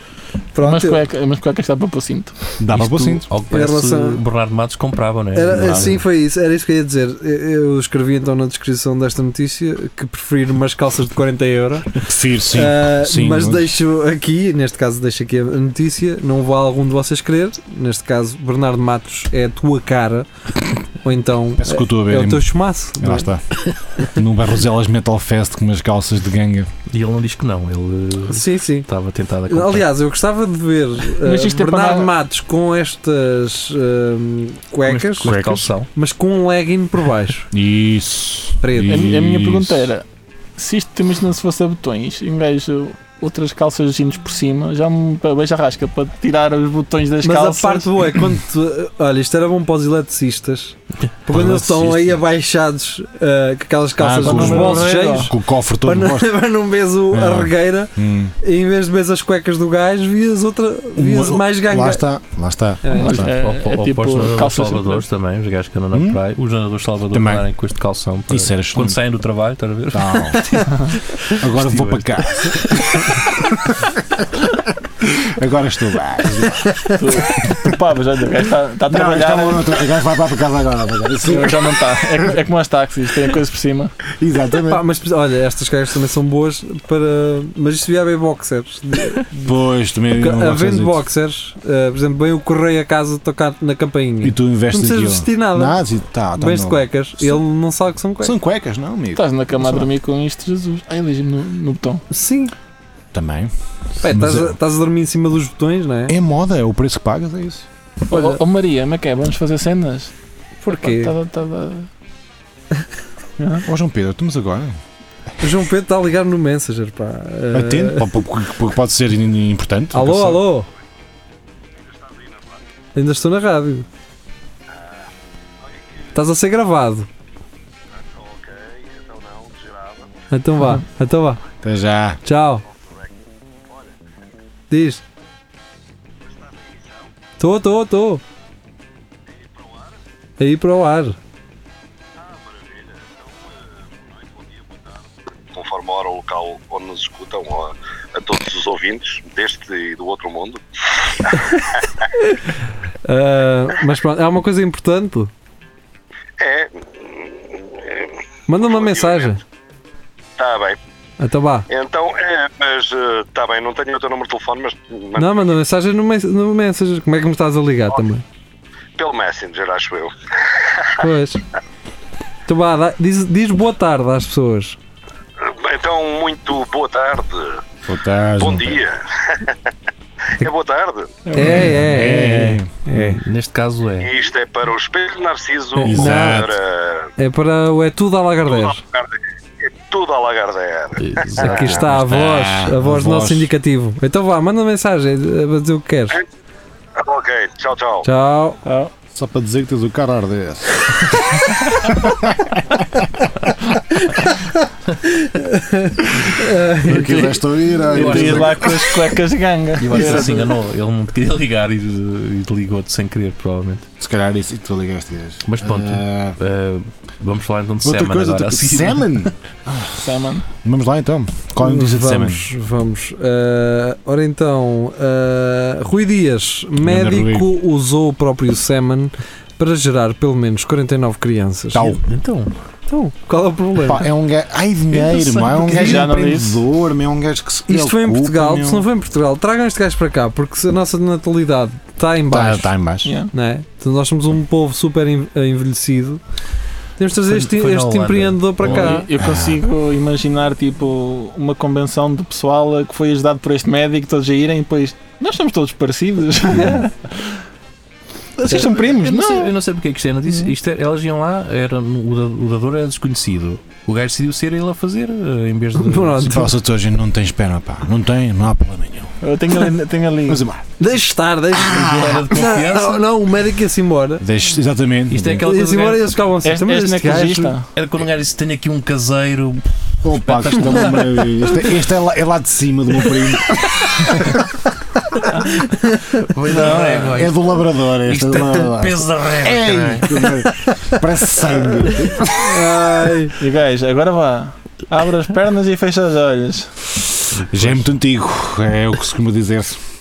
Mas Pronto, eu- cueca, mas cueca está para pôr cinto. Dá para Isto, pôr cinto. Ao que parece, relação- Bernardo Matos comprava, não é? Era, Claro. assim foi isso, era isso que eu ia dizer. Eu eu escrevi então na descrição desta notícia que preferir umas calças de 40 euros Prefiro, sim. Ah, sim, mas mas- deixo aqui, neste caso deixo aqui a notícia, não vou a algum de vocês querer, neste caso Bernardo Matos é a tua cara, ou então Peço que eu estou a é, ver. o teu chumaço. Lá está. No Barroselas Metal Fest com umas calças de ganga. E ele não diz que não, ele eh, Sim, sim. estava tentado a comprar. Aliás, eu gostava de ver eh, Mas isto é para Bernardo nada- Matos com estas eh, Com este- cuecas, com este calção. mas com um legging por baixo, Isso. preto. E- A, mi- a minha Isso. pergunta era: se isto, imagina se fosse a botões, em vez de outras calças jeans por cima, já me beija rasca para tirar os botões das Mas calças. a parte boa é quando tu, olha, isto era bom para os eletricistas, porque quando eles estão aí abaixados ah, com aquelas calças Ah, com os para não bolsos morrer, cheios, Com o cofre para todo não, no rosto. para não vês o- a É. Ah. regueira, Hum. e em vez de vês as cuecas do gajo, vias outra, vias Uma- mais Lá ganga. está, lá está. É. lá está. É, Ou- ou- é ou tipo para os nadadores calças salvadores também, os gajos que andam na Hum? praia, os nadadores salvadores Também. andarem com este calção para- Isso era quando excelente. Tá. saem do trabalho, estás a ver? Tal. Agora vou para cá. Agora estou lá. Tu, tu pavas, olha, o gajo está, está a Não, trabalhar. então né? está bom, não, agora vai para casa agora. agora. Sim, já não está. É, é como as táxis, tem coisas por cima. Exatamente. Pá, mas olha, estas cuecas também são boas para. Mas isto devia haver boxers. Pois, também Porque não gostas Havendo disso. boxers, ah, por exemplo, bem o correio a casa tocar na E campainha, tu não investes precisas aquilo. vestir nada. Nada, sim, tá, tá, Bens de não. cuecas, Sim. ele não sabe que são cuecas. São cuecas, não, amigo? Estás na cama a dormir com isto, Jesus. Ai, lixa-me no, no botão. Sim, Também. Tá. Pá, Mas estás é- a- estás a dormir em cima dos botões, não é? É moda, é o preço que pagas, é isso. Olha, oh, Maria, como é que é? Vamos fazer cenas? Porquê? Tá, tá, tá, Ah, Ó João Pedro, estamos agora. O João Pedro está a ligar no Messenger, pá. Eh, Atende, po- po- porque pode ser in- in- importante. Alô, Pensar. alô. Ainda estou na rádio. Estás a ser gravado. Então vá, então vá. Até já. Tchau. Diz. Tô, tô, tô. Aí para o ar. conforme a hora, o local onde nos escutam, a, a todos os ouvintes deste e do outro mundo. Ah, mas pronto, é uma coisa importante. É, Manda uma mensagem. está bem. Então vá. Então, é, mas está bem, não tenho o teu número de telefone, mas mas Não, manda mensagem no, mens- no Messenger. Como é que me estás a ligar também? pelo Messenger, acho eu. Pois. Então vá, dá- diz, diz boa tarde às pessoas. Então, muito boa tarde, Boa tarde, bom João Pedro. dia. é boa tarde. É, é, é. É, Neste caso é. E isto é para o Espelho Narciso, Exato. para É para o É Tudo a Lagardeiro. é tudo a Lagardère. Aqui está a voz, a a voz do voz. nosso indicativo. Então vá, manda mensagem eh, a dizer o que queres. Ok, tchau, tchau. Tchau. tá. só para dizer que tens o cara a arder. Não quiseste ouvir, ai, Eu Eu acho ia que- Tá lá com as cuecas ganga. assim E eu acho que ele assim? se enganou, ele não te queria ligar e, e ligou-te sem querer, provavelmente. Se calhar isso, e tu ligaste isso. Mas pronto. Ah, Eh, vamos falar então de outra Seman coisa, agora outra a seguir. Salmon? Salmon. Vamos lá então. Qual é a notícia de Salmon? vamos, vamos. Ah, ora então, ah, Rui Dias, médico, usou o próprio semen para gerar pelo menos 49 crianças. Tal. Então, Então, qual é o problema? Pá, é um gajo. Ai, Eu não dinheiro, sei meu, é um porque gajo já não disse. empreendedor, meu, é um gajo que se Isto foi em preocupa, Portugal, meu. se não foi em Portugal, tragam este gajo para cá, porque se a nossa natalidade está em Está baixo, tá em baixo. Yeah. não é? Então nós somos um povo super en- envelhecido, temos de trazer Foi- este, foi na este Holanda. empreendedor para cá. Eu eu consigo imaginar tipo uma convenção de pessoal eh, que foi ajudado por este médico, todos a irem e depois nós somos todos parecidos. Vocês são primos? eu não, Não. Sei, eu não sei porque é que isto é Hum. notícia. Isto é, elas iam lá, era, o, da- o dador era desconhecido. O gajo decidiu ser ele a fazer, eh, em vez de. Pronto, Pá, se tu hoje não tens perna, pá. Não tem, não há problema nenhum. Eu tenho ali. Tenho ali Mas, pá, deixa estar, deixa Ah, era de não, confiança. não, não, o médico ia-se embora. deixa, exatamente. Isto é aquela Ia-se coisa. do embora e gajo- eles ficavam assim. este, "Mas este não é este gajo- cagista. Era quando o gajo disse: Tenho aqui um caseiro. Opa, tá que isto é uma maravilha. Isto é, isto é lá, é lá de cima do meu primo. Não, é, agora. É do labrador. Este é Isto do tem tanto labrador. peso da régua. Ei! caralho. Parece sangue. Ai, E o gajo, agora vá. Abre as pernas e fecha os olhos. Já é muito antigo, é o que se costuma dizer.